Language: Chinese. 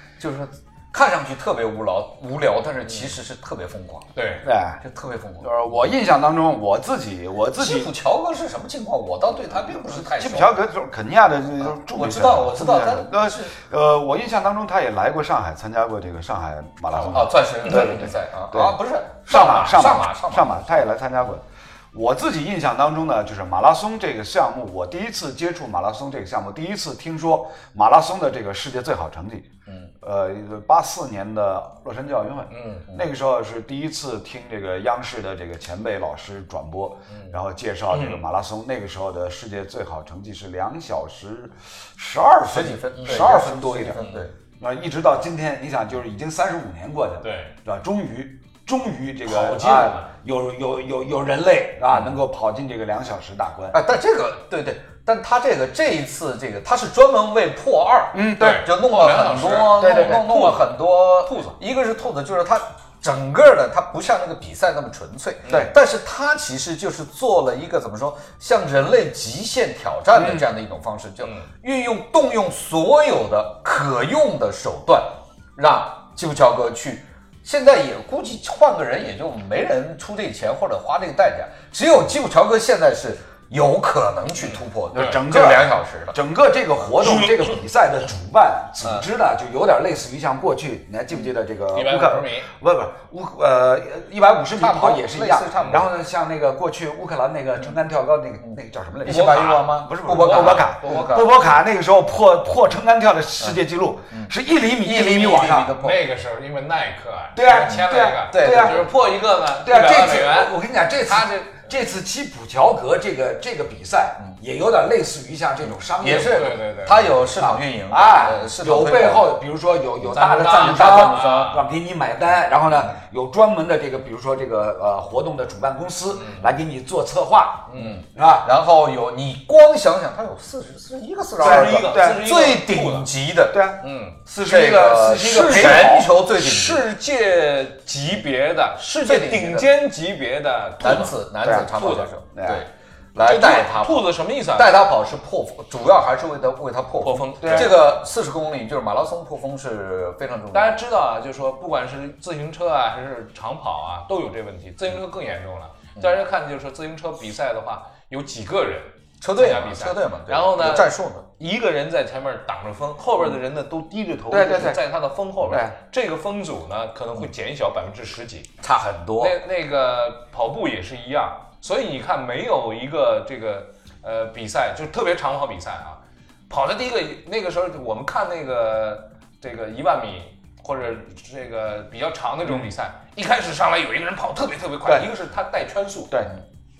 就是说看上去特别无聊无聊，但是其实是特别疯狂，对，哎，就特别疯 就狂。是我印象当中，我自己我自基己普，乔格是什么情况？我倒对他并不是太熟。嗯基普乔格就是肯尼亚的这种著名我知道我知道著名选手但呃是呃，我印象当中他也来过上海参加过这个上海马拉松啊，钻石钻石对比赛啊对啊，不是上马马上马上马上马，他也来参加过。我自己印象当中呢，就是马拉松这个项目，我第一次接触马拉松这个项目，第一次听说马拉松的这个世界最好成绩，嗯，呃，八四年的洛杉矶奥运会，嗯，那个时候是第一次听这个央视的这个前辈老师转播，嗯然后介绍这个马拉松，那个时候的世界最好成绩是两小时十二分，十几分，十二分多一点，对，啊，一直到今天，你想就是已经三十五年过去了，对吧？终于，终于这跑个进了啊，有有有有人类啊，嗯能够跑进这个两小时大关。啊，但这个对对，但他这个这一次这个他是专门为破二，嗯对就弄了两很小多，时对对对弄弄弄了很多兔子一个是兔子，就是它整个的它不像那个比赛那么纯粹，对但是它其实就是做了一个怎么说，像人类极限挑战的这样的一种方式，就嗯运用动用所有的可用的手段，让基普乔格去。现在也估计换个人也就没人出这钱或者花这个代价，只有基普乔格现在是有可能去突破的就，整这个呃两小时了。嗯整个这个活动，这个比赛的主办组织呢，就有点类似于像过去，你还记不记得这个乌150克米不不乌呃一百五十米差不多跑也是一样类似差不。多嗯然后呢，像那个过去乌克兰那个撑杆跳高那个那个叫什么来着？一起白玉王吗？不是波波波波卡，波波卡，波波卡那个时候破破撑杆跳的世界纪录，是一厘米一厘米往上一厘米的，那个时候因为耐克啊，对啊签了一个，对啊对啊就是破一个呢，对啊， 100这万次美元我我跟你讲，这次他这这次基普乔格这个这个比赛，也有点类似于像这种商业也是活动对对对它有市场运营啊呃市，场有推广背后，比如说有有大的赞赞助商助赞助商商，啊让给你买单，然后呢，有专门的这个，比如说这个呃活动的主办公司来给你做策划，嗯，是吧？然后有你光想想，它有四十四十一个、四十二41个个，对41个兔最子顶级的，对啊，嗯，四十这一个个四十一个陪是跑全球最顶级世界级别的、世界顶尖级别的兔子男子男对子啊长跑兔子选手，对对啊，哎来带他兔跑，子什么意思啊？带他跑是破，主要还是为他为他破破风对这个四十公里就是马拉松破风是非常重要的。大家知道啊，就是说，不管是自行车啊，还是长跑啊，都有这问题。自行车更严重了。嗯大家看，就是说，自行车比赛的话，有几个人车队参加嘛比，赛，车队嘛，对然后呢有，战术嘛，一个人在前面挡着风，后边的嗯人呢都低着头，对对对就是在他的风后边。这个风阻呢可能会减小百分之十几。差很多。那那个跑步也是一样，所以你看，没有一个这个呃比赛，就特别长跑比赛啊，跑的第一个那个时候我们看那个这个一万米或者这个比较长的这种比赛，一开始上来有一个人跑得特别特别快，对一个是他带圈速，对，